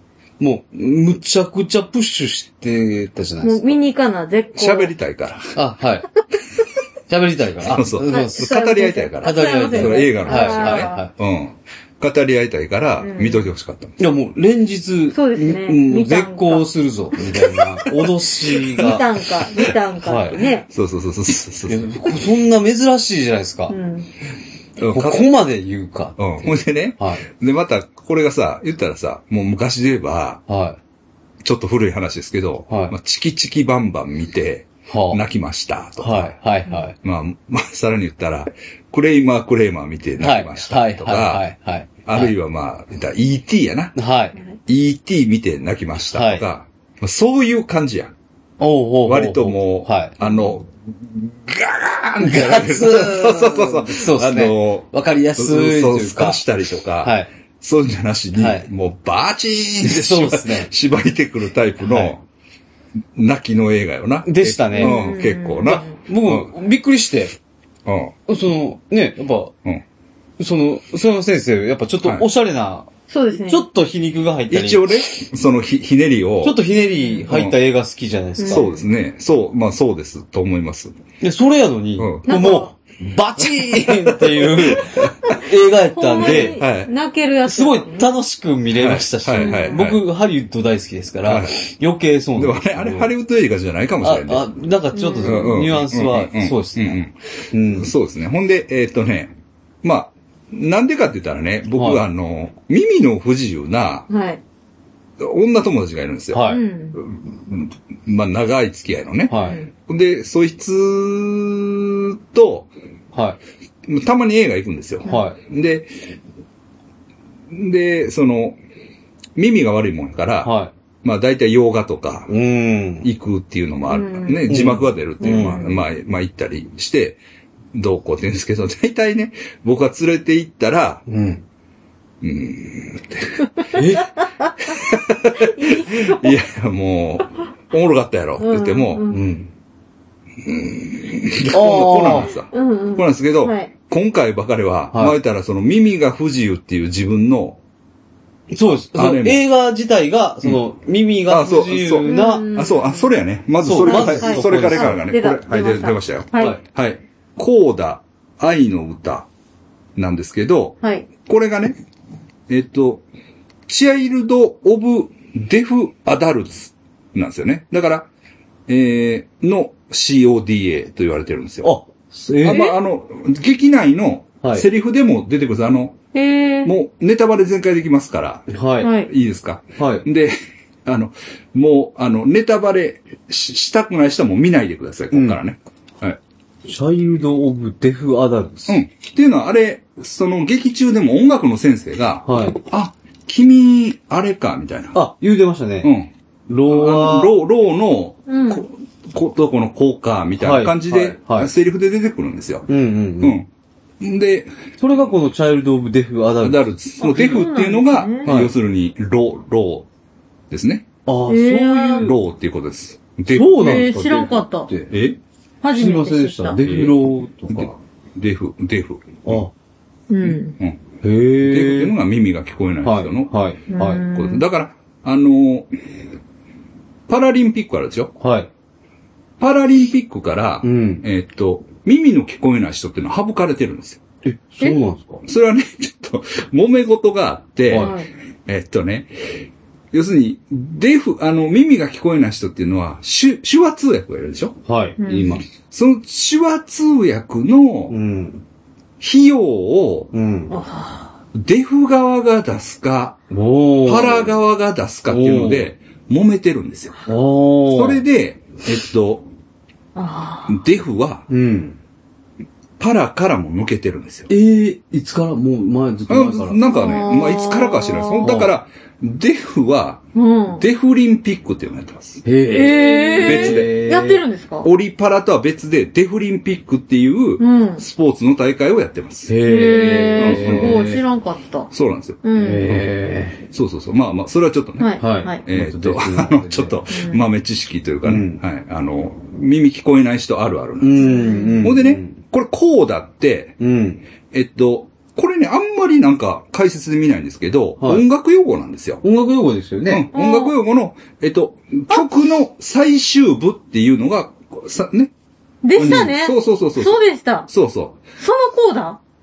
ももう、むちゃくちゃプッシュしてたじゃないですう見に行かな、絶好。喋りたいから。か。あ、はい。 喋りたいから。あそうそうではいす語り合いたいから語り合いたいそれ映画のはい、あ話ーはい、だはね。うん。語り合いたいから、うん見といてほしかった。い。いや、もう、連日、そうですねんもう見たん絶か好するぞ、みたいな、脅し見たが。んか、見たんかってね。そうそうそうそうそういそう。やそんな珍しいじゃないですかう。ん。うんこかこまで言うか。うん。ほんでね、はい。で、また、これがさ、言ったらさ、もう昔で言えば、はちょっと古い話ですけど、はいまあ、チキチキバンバン見て、い。は泣きました、とあ。か。はい。はい。はい。まあ、まあ、さらに言ったら、クレイマークレイマー見ては泣い。きましはた、い。とはか、い。はい。あるいは。はまあ、言ったら ET やな。はい。 ET 見て泣きました、とか、まあそういう感じや。おうおうおう割ともう、はい。あの、ガラーンってやらガれる。ツ ーそうそうそうそう。そうですあね。の、わかりやすいそとう、いうすかか。したりとか、はい。そういうんじゃなしに、はいもうバーチーンってしそうばですね。縛りてくるタイプはいの、泣きの映画よな。でしたねうん、結構な。僕、びっくりして、うん。その、ね、やっぱ、うんその、その先生、やっぱちょっとはいおしゃれな、そうですね。ちょっと皮肉が入ったり、一ちょ応ね、そのひ、ひねりを、っとひねり入った映画好きじゃないですか。そうですね。そう、まあそうです、と思います。で、それやのに、うんなんかもう、バチーンっていう映画やったんで、ははいい。泣けるやつ。 すごい楽しく見れましたし、はいはいはい僕、ハリウッド大好きですから、はい余計そうでもあれ、あれ、ハリウッド映画じゃないかもしれない。あ、あ、なんかちょっと、うんうんニュアンスはんん、そうですんね。んうん。そうですね。ほんで、えーっとね、まあ、なんでかって言ったらね、僕はいはあの、耳の不自由なはい。女友達がいるんですよ。はい。うん。うんまあ、長い付き合いのね。はうい。んほんで、そいつと、はたまに映画行くんですよい。。はい。で、で、その、耳が悪いもんやから、はまあ大体洋画とかい。うん。行くっていうのもある、うんね、字幕が出るっていうのは、うんまあ、まあ行ったりして、どうこうって言うんですけど、 大体ね、僕が連れて行った ら、うん。うーん、えいや、もう、おもろかったやろって言っても、うんう、うんうん。こうなんですよ。こうんうん。うなんですけど、はい。今回ばかりは、はいまあ言ったらその耳が不自由っていう自分のそうです。あそのれも映画自体が、その、耳が不自由な、うんあ、そう、あ、それやね。まずそれが、そうはいまずそれからからがね。出こたれ、は出まい、出した出ましたよ。はい。はい。コーダ、愛の歌、なんですけど、はい。これがね、えっと、チャイルド・オブ・デフ・アダルツなんですよね。だから、えー、の CODA と言われてるんですよ。あ、えあまあ、あの、劇内のはいセリフでも出てくるんです。あの、ええー。もうネタバレ全開できますから、はい。はい。はい。いいですかはい。で、あの、もう、あの、ネタバレししたくない人はもう見ないでください、ここからね。はい。チャイルド・オブ・デフ・アダルス。うん。っていうのは、あれ、その劇中でも音楽の先生が、はい。あ、君、あれか、みたいな。あ、言うてましたね。うん。ローあのアロー、ローの、うん。こ、ことこの効果、みたいな感じで、はいはいセリフで出てくるんですよ。うんうんううん。ん。で、それがこのチャイルド・オブ・デフ・アダアルス。あダルツのデフっていうのが、そうなんですね要するに、ロー、ローですね。あ、そうへえいう。ローっていうことです。デそうフ。なんえですー、か知らんかった。デフってえ初知りめませんてで知し。ったた。デフローとでか。デフ、デフ。あ、うん。うん。へデフっていえうのが耳が聞こえないはい。人のこはい。うんはい。とです。だから、あのーパラリンピックあるでしょはい。パラリンピックからう、ん。えーっと、耳の聞こえない人っていうのは省かれてるんですよ。え、そうなんですかそれはね、 ちょっと、揉め事があって、はいはい。えーっとね、要するに、デフ、あの、耳が聞こえない人っていうのは、手手話通訳がいるでしょはい。うん言います。その手話通訳うのん。費用をうん。デフ側が出すか、おー。パラ。側が出すかっていうので、揉めてるんですよ。おー。それで、えっと、あデフはうん。パラからも抜けてるんですよ。えー、いつからもう前、ずっと前から。あなんかね、あーまあ、いつからかは知らないです。だから、デフは、あ。うん。デフリンピックっていうのをやってます。へえ。え別でえ。やってるんですかオリパラとは別で、デフリンピックっていうう、ん。スポーツの大会をやってます。へへえ。すごい、知らんかった。そうなんですよ。うん。へそうそうそう。まあまあ、それはちょっとね、はい。はいはい。えーっと、まあた別のの、ちょっとう、ん豆知識というかね、うんはい、あの、耳聞こえない人あるあるなんうですよん。ほんでね、これこうだって、うん。えっと、これね、あんまりなんか解説で見ないんですけど、はい音楽用語なんですよ。音楽用語ですよね。うん、音楽用語の、えっと、曲の最終部っていうのが、さね。でしたね。そうそうそうそう。そうでした。そうそそのコーダう。